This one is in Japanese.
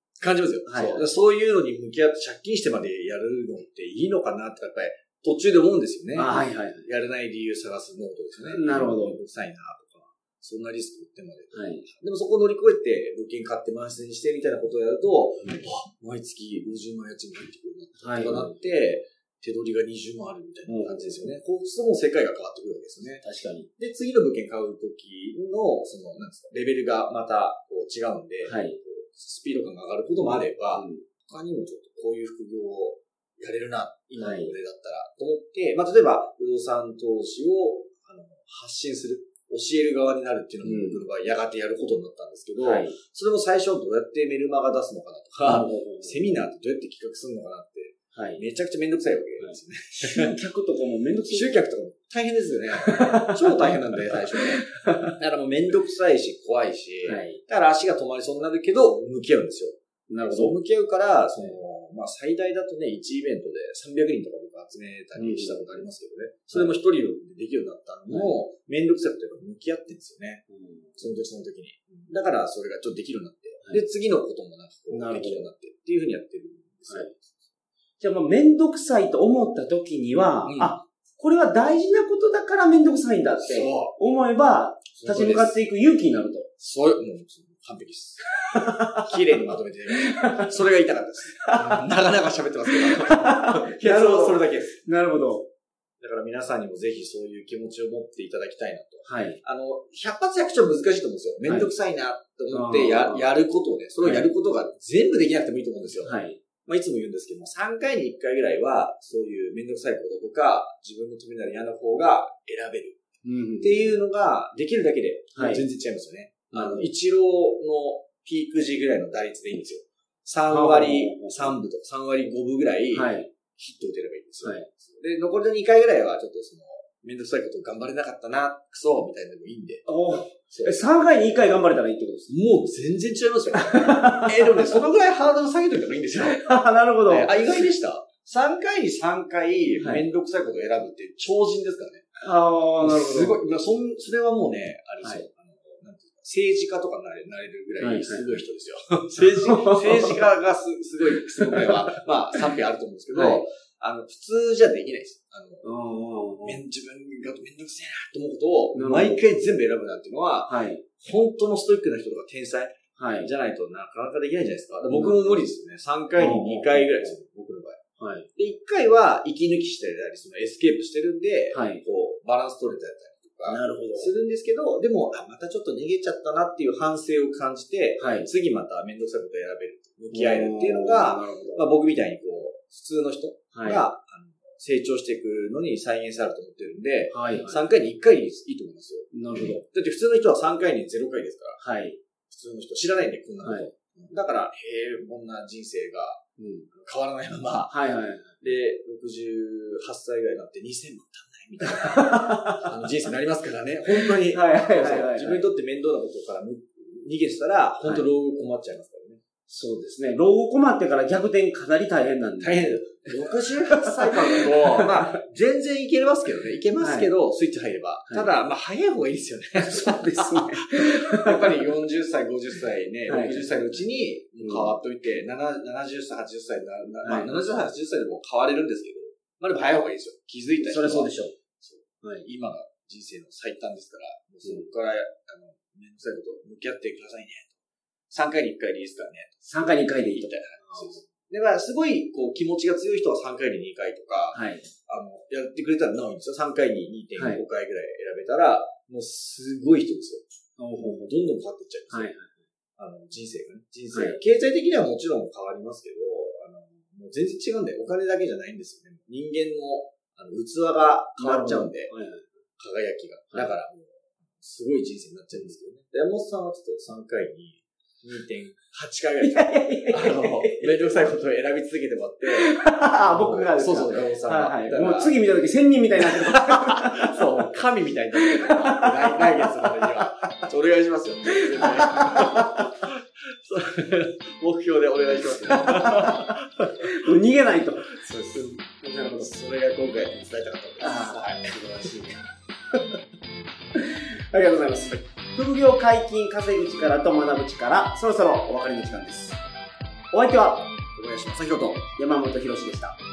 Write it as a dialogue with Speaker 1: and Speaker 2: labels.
Speaker 1: 感じますよ。
Speaker 2: はい
Speaker 1: そうだからそういうのに向き合って借金してまでやるのっていいのかなって、やっぱり途中で思うんですよね。
Speaker 2: あはいはいはい。
Speaker 1: やれない理由探すノートですね。
Speaker 2: なるほど
Speaker 1: めんどくさいなとか、そんなリスク負ってま
Speaker 2: は
Speaker 1: で。
Speaker 2: い。
Speaker 1: でもそこを乗り越えて、物件買って満室にしてみたいなことをやると、あ毎月50万円家賃入ってくる
Speaker 2: は
Speaker 1: な
Speaker 2: い。
Speaker 1: とかな
Speaker 2: 確
Speaker 1: って、手取りが20万あるみたいな感じですよね。こうするともう世界が変わってくるわけですよね。
Speaker 2: かに。
Speaker 1: で、次の物件買うときの、その、なんですか、レベルがまたこう違うんで、
Speaker 2: はい。
Speaker 1: スピード感が上がることもあれば、
Speaker 2: うん
Speaker 1: 他にもちょっとこういう副業をやれるな、今の
Speaker 2: はい
Speaker 1: 俺だったら、と思って、まあ、例えば、不動産投資をあの発信する、教える側になるっていうの
Speaker 2: うん
Speaker 1: も僕の場合、やがてやることになったんですけど、
Speaker 2: はい。
Speaker 1: それも最初どうやってメルマガ出すのかな
Speaker 2: なる
Speaker 1: と
Speaker 2: ほ
Speaker 1: か、セミナーってどうやって企画するのかなって、
Speaker 2: ど。 はい。
Speaker 1: めちゃくちゃめんどくさいわけですよね。
Speaker 2: 集客とかもめんどくさい。
Speaker 1: 集客とかも大変です よね。超大変なんで、最初。だからもうめんどくさいし、怖いし、
Speaker 2: はい。
Speaker 1: だから足が止まりそうになるけど、向き合うんですよ。
Speaker 2: なるほ
Speaker 1: そう
Speaker 2: ど。
Speaker 1: 向き合うから、その、まあ、最大だとね、1イベントで300人とか僕集めたりしたことありますけどね。それも一人でできるようになったのも、めんどくさくてやっぱ向き合ってんですよね。その時その時に。だから、それがちょっとできるようになって。
Speaker 2: はい
Speaker 1: で、次のこともなんかこ
Speaker 2: な
Speaker 1: う、
Speaker 2: るほど
Speaker 1: できるようになってっていうふうにやってるんですよ。
Speaker 2: はいじゃあ、まあ、めんどくさいと思った時には、
Speaker 1: うん
Speaker 2: あ、これは大事なことだからめんどくさいんだって
Speaker 1: そ
Speaker 2: 思えば、
Speaker 1: う。
Speaker 2: 立ち向かっていく勇気になると。
Speaker 1: そういう、もう、完璧です。 綺麗にまとめてます それが言いたかった です。長々喋ってますけ
Speaker 2: い
Speaker 1: ど。
Speaker 2: やなるほど
Speaker 1: それだけです。
Speaker 2: なるほど。
Speaker 1: だから皆さんにもぜひそういう気持ちを持っていただきたいなと。
Speaker 2: はい。
Speaker 1: あの、百発百中は難しいと思うんですよ。めんどくさいなと思ってや,、
Speaker 2: はい
Speaker 1: やることをね、それをやることが全部できなくてもいいと思うんですよ。
Speaker 2: はい。
Speaker 1: まあ、いつも言うんですけども、3回に1回ぐらいは、そういうめんどくさいこととか、自分のためなら嫌な方が選べる
Speaker 2: うん
Speaker 1: っていうのが、できるだけで、
Speaker 2: はい
Speaker 1: もう全然違いますよね。
Speaker 2: なる
Speaker 1: あ
Speaker 2: ほど
Speaker 1: の、一郎のピーク時ぐらいの打率でいいんですよ。3割3分とか3割5分ぐらい、
Speaker 2: はい。
Speaker 1: ヒット打てればいいんですよ。
Speaker 2: はい
Speaker 1: で、残りの2回ぐらいは、ちょっとその、めんどくさいこと頑張れなかったな、クソ、みたいなのでもいいんで。
Speaker 2: お
Speaker 1: そう
Speaker 2: え、3回に1回頑張れたらいいってことです
Speaker 1: もう全然違いますよ。 え、でもね、そのぐらいハードル下げといた方がいいんですよ。
Speaker 2: か なるほど。
Speaker 1: あ、意外でした ?3 回に3回、
Speaker 2: はい
Speaker 1: めんどくさいことを選ぶって超人ですからね。
Speaker 2: ああ、なるほど。
Speaker 1: すごい、まあそん、それはもうね、あれですよ。
Speaker 2: は
Speaker 1: あのなんていうか政治家とかになれなれるぐ
Speaker 2: はい
Speaker 1: ら
Speaker 2: はい
Speaker 1: いすごい人ですよ。政 治、政治家がすすごい、すごいは、まあ賛否あると思うんですけど、
Speaker 2: はい
Speaker 1: あの、普通じゃできないです。あの、
Speaker 2: うんうん
Speaker 1: め
Speaker 2: うん
Speaker 1: ん自分がめんどくせえなと思うことを、
Speaker 2: なる
Speaker 1: 毎
Speaker 2: ほど
Speaker 1: 回全部選ぶなんていうのは、
Speaker 2: はい。
Speaker 1: 本当のストイックな人とか天才
Speaker 2: はい。
Speaker 1: じゃないとなかなかできないじゃないですか。僕も無理ですよね。3回に2回ぐらいですよ、僕の場
Speaker 2: は
Speaker 1: 合。
Speaker 2: い。
Speaker 1: で、1回は息抜きしてたり、そのエスケープしてるんで、
Speaker 2: はい。
Speaker 1: こう、バランス取れてたりとか、
Speaker 2: なるほ
Speaker 1: するんですけど、でも、あ、またちょっと逃げちゃったなっていう反省を感じて、
Speaker 2: ど。はい。
Speaker 1: 次また面倒くさいことを選べる、向き合えるっていうのが、
Speaker 2: なるほど
Speaker 1: まあ、僕みたいにこう、普通の人
Speaker 2: はい。
Speaker 1: が、あの成長していくのに再現性あると思ってるんで、
Speaker 2: はい。はい
Speaker 1: 3回に1回でいいと思いますよ。
Speaker 2: なるほど。
Speaker 1: だって普通の人は3回に0回ですから、
Speaker 2: はい。
Speaker 1: 普通の人知らないんで、こんなこと。
Speaker 2: はい
Speaker 1: だから、へえ、こんな人生が
Speaker 2: うん。
Speaker 1: 変わらないまま、
Speaker 2: はいはい。
Speaker 1: で、68歳ぐらいになって2000万足んないみたいなあの人生になりますからね、本当に。
Speaker 2: はいはいはい
Speaker 1: そう
Speaker 2: はい。
Speaker 1: 自分にとって面倒なことからむ逃げてたら、本当老後困っちゃいますからね。
Speaker 2: そうですね。老後困ってから逆転かなり大変なんで。
Speaker 1: 大変ですよ。68歳からだと、 まあ、全然いけますけどね。いけますけど、スイッチ入れば。
Speaker 2: い
Speaker 1: ただ、まあ、早い方がいい ですよね。
Speaker 2: そうですね。
Speaker 1: やっぱり40歳、50歳ね、
Speaker 2: はい
Speaker 1: 60歳のうちに
Speaker 2: うん
Speaker 1: 変わっといて、なな70歳、80歳な、なまあ、
Speaker 2: は
Speaker 1: 70歳、80歳でも変われるんですけど、まあでも早い方がいいですよ。気づいた人
Speaker 2: そ
Speaker 1: は
Speaker 2: れそうでしょう。
Speaker 1: 今が人生の最短ですから、もうそこから、あの、めんどくさいこと向き合ってくださいね。3回に1回でいいですからね。
Speaker 2: 3回2回でいい
Speaker 1: み
Speaker 2: と
Speaker 1: た。いな。そうそうだから、すごい、こう、気持ちが強い人は3回に2回とか、
Speaker 2: はい。
Speaker 1: あの、やってくれたらなおいいんですよ。3回に2.5
Speaker 2: はい
Speaker 1: 回ぐらい選べたら、もうすごい人ですよ。
Speaker 2: ほうほうほ
Speaker 1: どんどん変わっていっちゃいま
Speaker 2: はいはい。
Speaker 1: すよあの、人生がね。人生が、
Speaker 2: はい
Speaker 1: 経済的にはもちろん変わりますけど、あの、もう全然違うんで、お金だけじゃないんですよね。人間の、あの、器が変わっちゃうんで、
Speaker 2: はいはい。
Speaker 1: 輝きが。だからもう、すごい人生になっちゃうんですけどね。で山本さんはちょっと3回に2.8回ぐら い、あの、めんどくさいことを選び続けてもらって、
Speaker 2: あ僕がです
Speaker 1: そう
Speaker 2: か
Speaker 1: そう、山本さんが。
Speaker 2: はい
Speaker 1: だ
Speaker 2: はい。
Speaker 1: から
Speaker 2: もう次見た時仙人みたいになってる。
Speaker 1: そう、神みたいになってるから来来月までには。ちょお願いしますよ。そう目標でお願いしますよ。
Speaker 2: もう逃げないと。
Speaker 1: そうです。なるほど。それが今回伝えたかったことです。はい。素晴らしい。
Speaker 2: ありがとうございます。副業解禁、稼ぐ力と学ぶ力、そろそろお別れの時間です。お相手は
Speaker 1: 小林正宏と。
Speaker 2: 山本博史でした。